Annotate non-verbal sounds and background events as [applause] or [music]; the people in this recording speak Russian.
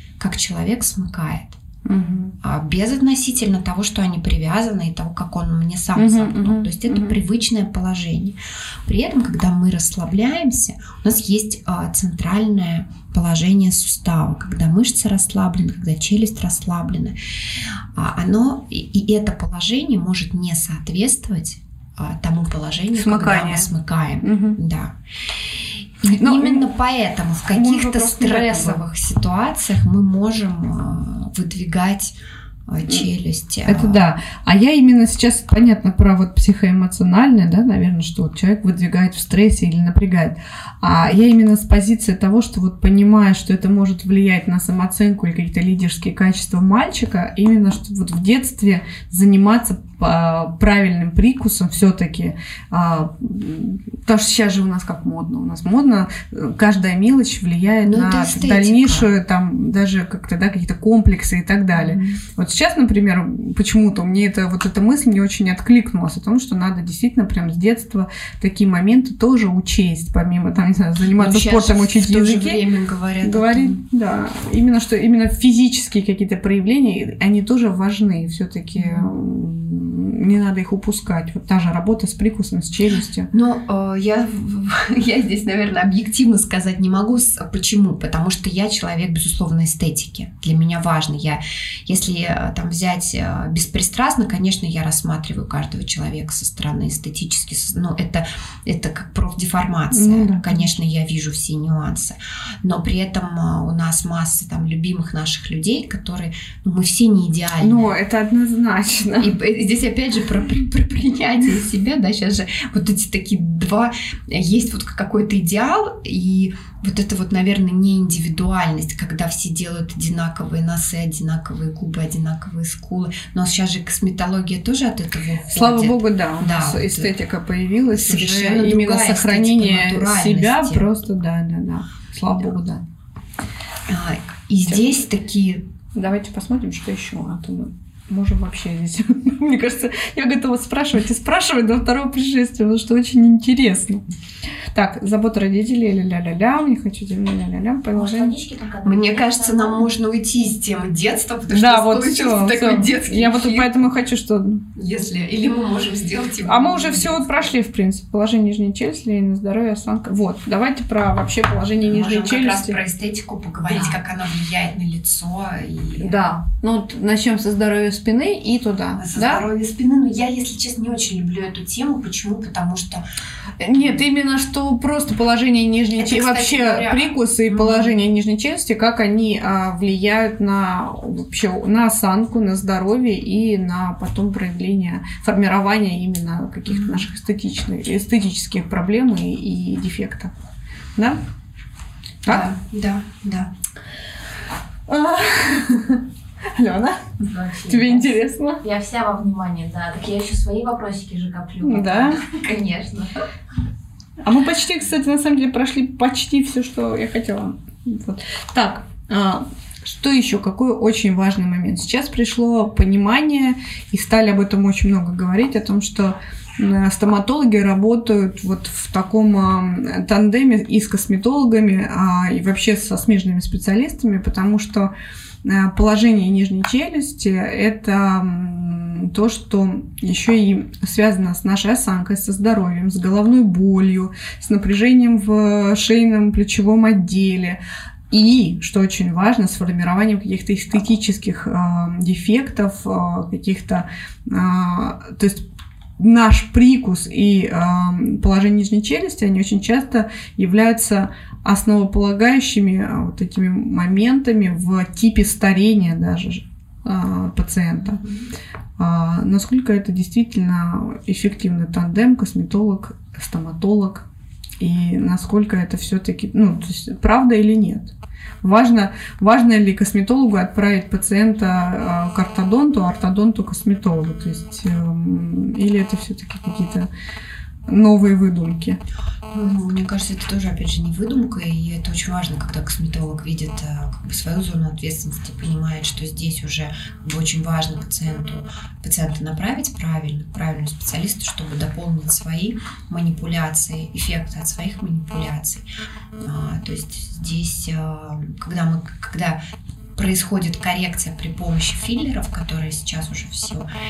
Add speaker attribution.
Speaker 1: как человек смыкает. Угу. без относительно того, что они привязаны и того, как он мне сам угу, замкнул. Угу, То есть это угу. привычное положение. При этом, когда мы расслабляемся, у нас есть а, центральное положение сустава, когда мышцы расслаблены, когда челюсть расслаблена. А, оно и, и это положение может не соответствовать а, тому положению, Смыкание. когда мы смыкаем. Угу. Да. Но ну, Именно поэтому в каких-то стрессовых ситуациях мы можем а, выдвигать а, челюсти.
Speaker 2: Это да. А я именно сейчас, понятно, про вот психоэмоциональное, да, наверное, что вот человек выдвигает в стрессе или напрягает. А я именно с позиции того, что вот понимая, что это может влиять на самооценку или какие-то лидерские качества мальчика, именно что вот в детстве заниматься правильным прикусом все-таки. А, потому что сейчас же у нас как модно. У нас модно, каждая мелочь влияет ну, на дальнейшую, там, даже как-то, да, какие-то комплексы и так далее. Mm-hmm. Вот сейчас, например, почему-то мне это, вот эта мысль не очень откликнулась о том, что надо действительно прям с детства такие моменты тоже учесть, помимо, там, не знаю, заниматься ну, спортом, учить языки.
Speaker 1: Время говорят.
Speaker 2: Говорить, да. Именно что именно физические какие-то проявления, они тоже важны все-таки. Mm-hmm не надо их упускать. Вот та же работа с прикусом, с челюстью.
Speaker 1: Но э, я, [laughs] я здесь, наверное, объективно сказать не могу. Почему? Потому что я человек, безусловно, эстетики. Для меня важно. Я, если э, там взять э, беспристрастно, конечно, я рассматриваю каждого человека со стороны эстетически. Но это, это как профдеформация. Ну, да. Конечно, я вижу все нюансы. Но при этом э, у нас масса там любимых наших людей, которые... Ну, мы все не идеальны.
Speaker 2: Ну, это однозначно.
Speaker 1: И здесь опять же про, про принятие себя, да, сейчас же вот эти такие два, есть вот какой-то идеал, и вот это вот, наверное, не индивидуальность, когда все делают одинаковые носы, одинаковые губы, одинаковые скулы. Но сейчас же косметология тоже от этого уходит.
Speaker 2: Слава богу, да, у да, нас вот эстетика появилась, совершенно уже именно сохранение себя просто, да, да, да. Слава богу, да.
Speaker 1: А, и Все. здесь такие
Speaker 2: Давайте посмотрим, что еще. А то мы можем вообще здесь. [laughs] Мне кажется, я готова спрашивать и спрашивать до второго пришествия, потому что очень интересно. Так, забота родителей, ля-ля-ля-ля, не хочу ля-ля-ля-ля,
Speaker 3: продолжение.
Speaker 1: Мне кажется, нам можно уйти из темы детства, потому
Speaker 2: да,
Speaker 1: что
Speaker 2: вот все, такой все. детский Я вот поэтому хочу, что...
Speaker 1: Если... Или мы можем сделать
Speaker 2: его... А мы уже все вот прошли, в принципе, положение нижней челюсти, на здоровье, осанка. Вот, давайте про вообще положение нижней
Speaker 1: можем
Speaker 2: челюсти.
Speaker 1: как раз про эстетику поговорить, да. как оно влияет на лицо. И...
Speaker 2: Да, ну вот начнем со здоровья спины и туда.
Speaker 1: Со
Speaker 2: да?
Speaker 1: здоровья спины, но я, если честно, не очень люблю эту тему. Почему? Потому что...
Speaker 2: Нет, именно что просто положение нижней челюсти, вообще говоря... прикусы и mm-hmm. положение нижней челюсти, как они а, влияют на вообще на осанку, на здоровье и на потом проявление, формирование именно каких-то mm-hmm. наших эстетичных, эстетических проблем и, и дефектов. Да?
Speaker 1: Да, да, да. [laughs]
Speaker 2: Алена, тебе интересно?
Speaker 3: Я вся во внимании, да. Так я еще свои вопросики же коплю.
Speaker 2: Да? [laughs]
Speaker 3: Конечно.
Speaker 2: А мы почти, кстати, на самом деле прошли почти все, что я хотела. Вот. Так, а, что еще? Какой очень важный момент? Сейчас пришло понимание, и стали об этом очень много говорить, о том, что стоматологи работают вот в таком тандеме и с косметологами, а, и вообще со смежными специалистами, потому что положение нижней челюсти – это то, что еще и связано с нашей осанкой, со здоровьем, с головной болью, с напряжением в шейном плечевом отделе, и, что очень важно, с формированием каких-то эстетических э, дефектов, э, каких-то... Э, то есть наш прикус и э, положение нижней челюсти, они очень часто являются основополагающими э, вот этими моментами в типе старения даже э, пациента. Э, насколько это действительно эффективный тандем косметолог-стоматолог и насколько это все-таки, ну, то есть, правда или нет? Важно, важно ли косметологу отправить пациента к ортодонту, а ортодонту косметологу? То есть, эм, или это все-таки какие-то новые выдумки.
Speaker 1: Мне кажется, это тоже, опять же, не выдумка, и это очень важно, когда косметолог видит э, как бы, свою зону ответственности, понимает, что здесь уже как бы, очень важно пациенту, пациента направить правильно, правильному специалисту, чтобы дополнить свои манипуляции, эффекты от своих манипуляций. А, то есть здесь, э, когда мы, когда происходит коррекция при помощи филлеров, которые сейчас уже все